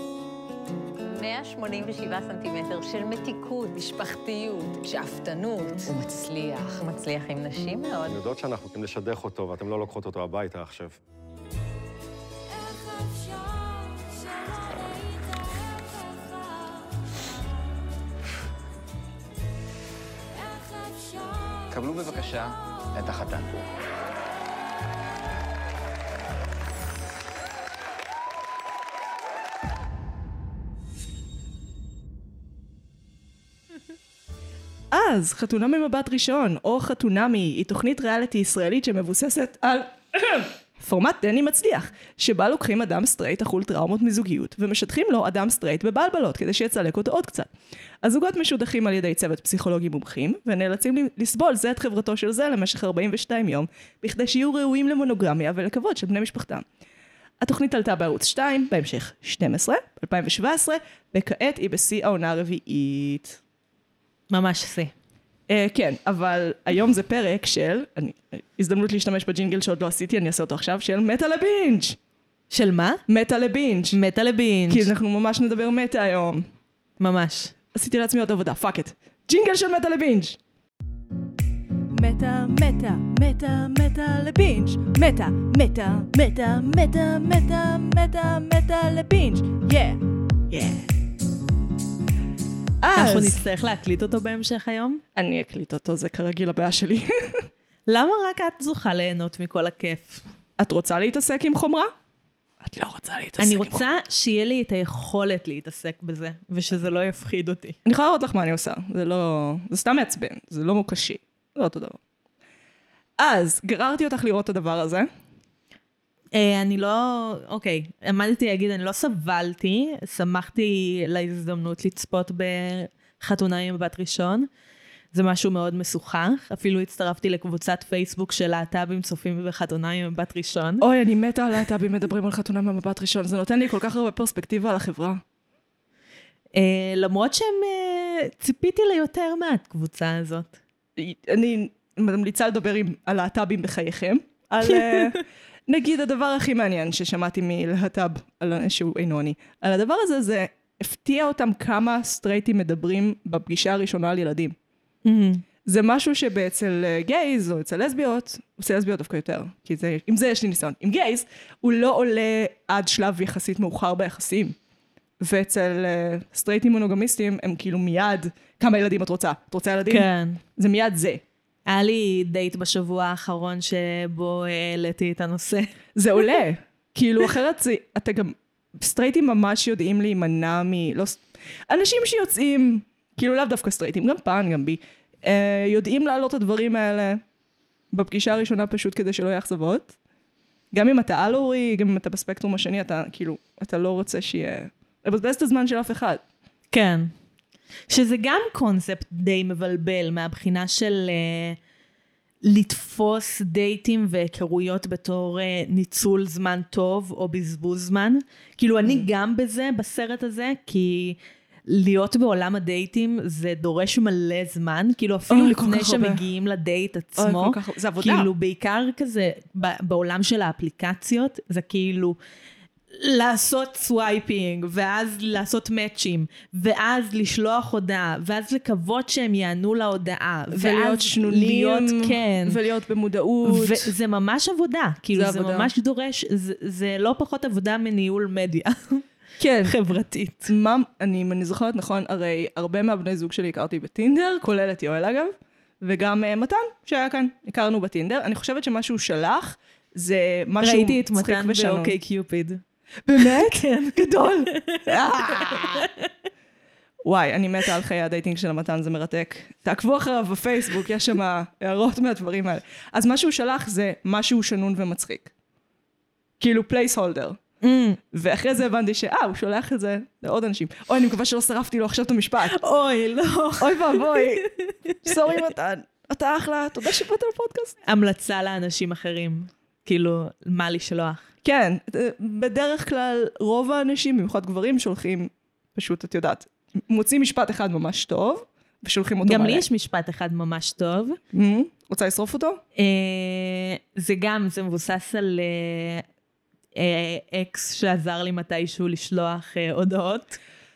187 סנטימטר של מתיקות, משפחתיות, שאפתנות. הוא מצליח. הוא מצליח עם נשים מאוד. הן יודעות שאנחנו הולכים לשדך אותו, ואתן לא לוקחות אותו הביתה עכשיו. קבלו בבקשה את החתן. אז, חתונה ממבט ראשון, או חתונמי, היא תוכנית ריאליטי ישראלית שמבוססת על... פורמט דני מצליח, שבה לוקחים אדם סטרייט אכול טראומות מזוגיות, ומשטחים לו אדם סטרייט בבלבלות, כדי שיצלק אותו עוד קצת. הזוגות משודחים על ידי צוות פסיכולוגים מומחים, ונאלצים לסבול זה את חברתו של זה למשך 42 יום, בכדי שיהיו ראויים למונוגרמיה ולכבוד של בני משפחתם. התוכנית עלתה בערוץ 2, בהמשך 12, 2017, וכעת היא בשיא העונה הרביעית. ממש שיא. אה, כן, אבל היום זה פרק של, אני, הזדמנות להשתמש בג'ינגל שעוד לא עשיתי, אני אעשה אותו עכשיו, של מטה לבינג'. של מה? כאילו- מטה לבינג'. מתה לבינג'. כי אנחנו ממש נדבר מטה היום. ממש. עשיתי לעצמי עוד עבודה, פאק את. ג'ינגל של מטה לבינג'. מטה, מטה, מטה, מטה לבינג'. מטה, מטה, מטה, מטה, מטה, מטה, מטה לבינג'. יא. יא. אנחנו אז נצטרך להקליט אותו בהמשך היום. אני אקליט אותו, זה כרגיל הבעיה שלי. למה רק את זוכה ליהנות מכל הכיף? את רוצה להתעסק עם חומרה? את לא רוצה להתעסק אני עם חומרה. רוצה שיהיה לי את היכולת להתעסק בזה, ושזה לא יפחיד אותי. אני יכולה להראות לך מה אני עושה, זה לא... זה סתם מעצבן, זה לא מוקשי, זה לא אותו דבר. אז, גררתי אותך לראות את הדבר הזה. אה, אני לא... אוקיי, עמדתי להגיד, אני לא סבלתי, שמחתי להזדמנות לצפות בחתונה עם בת ראשון. זה משהו מאוד משוחח, אפילו הצטרפתי לקבוצת פייסבוק של להט"בים צופים בחתונה עם בת ראשון. אוי, אני מתה על להט"בים מדברים על חתונה ממבט ראשון, זה נותן לי כל כך הרבה פרספקטיבה על החברה. אה, למרות שהם... אה, ציפיתי ליותר מהקבוצה הזאת. אני ממליצה לדבר עם הלהט"בים בחייכם, על אה, נגיד הדבר הכי מעניין ששמעתי מלהט"ב, על- שהוא אינו אני, על הדבר הזה זה הפתיע אותם כמה סטרייטים מדברים בפגישה הראשונה על ילדים. זה משהו שבאצל אה, גייז או אצל לסביות, אצל לסביות דווקא יותר, כי זה, עם זה יש לי ניסיון. עם גייז, הוא לא עולה עד שלב יחסית מאוחר ביחסים. ואצל אה, סטרייטים מונוגמיסטים הם כאילו מיד, כמה ילדים את רוצה? את רוצה ילדים? כן. זה מיד זה. היה לי דייט בשבוע האחרון שבו העליתי את הנושא. זה עולה. כאילו, אחרת זה, אתה גם, סטרייטים ממש יודעים להימנע מ... לא, ס- אנשים שיוצאים, כאילו לאו דווקא סטרייטים, גם פן, גם בי, אה, יודעים להעלות את הדברים האלה בפגישה הראשונה פשוט כדי שלא יהיה אכזבות. גם אם אתה על-הורי, גם אם אתה בספקטרום השני, אתה כאילו, אתה לא רוצה שיהיה... לבזבז את הזמן של אף אחד. כן. שזה גם קונספט די מבלבל מהבחינה של אה, לתפוס דייטים והיכרויות בתור אה, ניצול זמן טוב או בזבוז זמן. כאילו Mm. אני גם בזה, בסרט הזה, כי להיות בעולם הדייטים זה דורש מלא זמן, כאילו אפילו אוי, כל לפני כך הרבה. שמגיעים לדייט אוי, עצמו, כל כך- זה עבודה. כאילו בעיקר כזה ב- בעולם של האפליקציות, זה כאילו... לעשות סווייפינג, ואז לעשות מאצ'ים, ואז לשלוח הודעה, ואז לקוות שהם יענו להודעה, ולהיות ואז שנונים, להיות, כן. ולהיות במודעות. וזה ממש עבודה, כאילו זה זה, זה עבודה. ממש דורש, זה, זה לא פחות עבודה מניהול מדיה כן. חברתית. מה, אני, אם אני זוכרת נכון, הרי הרבה מהבני זוג שלי הכרתי בטינדר, כולל את יואל אגב, וגם אה, מתן שהיה כאן, הכרנו בטינדר. אני חושבת שמה שהוא שלח זה משהו ראיתי את מצחיק מתן ושנון. באוקיי קיופיד. באמת? כן. גדול. אה. וואי, אני מתה על חיי הדייטינג של המתן, זה מרתק. תעקבו אחריו בפייסבוק, יש שם הערות מהדברים האלה. אז מה שהוא שלח זה משהו שנון ומצחיק. כאילו פלייס הולדר. Mm. ואחרי זה הבנתי שאה, הוא שולח את זה לעוד אנשים. אוי, אני מקווה שלא שרפתי לו עכשיו את המשפט. אוי, לא. אוי ואבוי. סורי מתן, אתה אחלה, תודה שבאת לפודקאסט. המלצה לאנשים אחרים, כאילו, מה לשלוח. כן, אה, בדרך כלל רוב האנשים, במיוחד גברים, שולחים, פשוט, את יודעת, מוצאים משפט אחד ממש טוב, ושולחים אותו גם לי מלא. יש משפט אחד ממש טוב. אמ, רוצה לשרוף אותו? אה, זה גם, זה מבוסס על אה, אה, אקס שעזר לי מתישהו לשלוח אה, הודעות.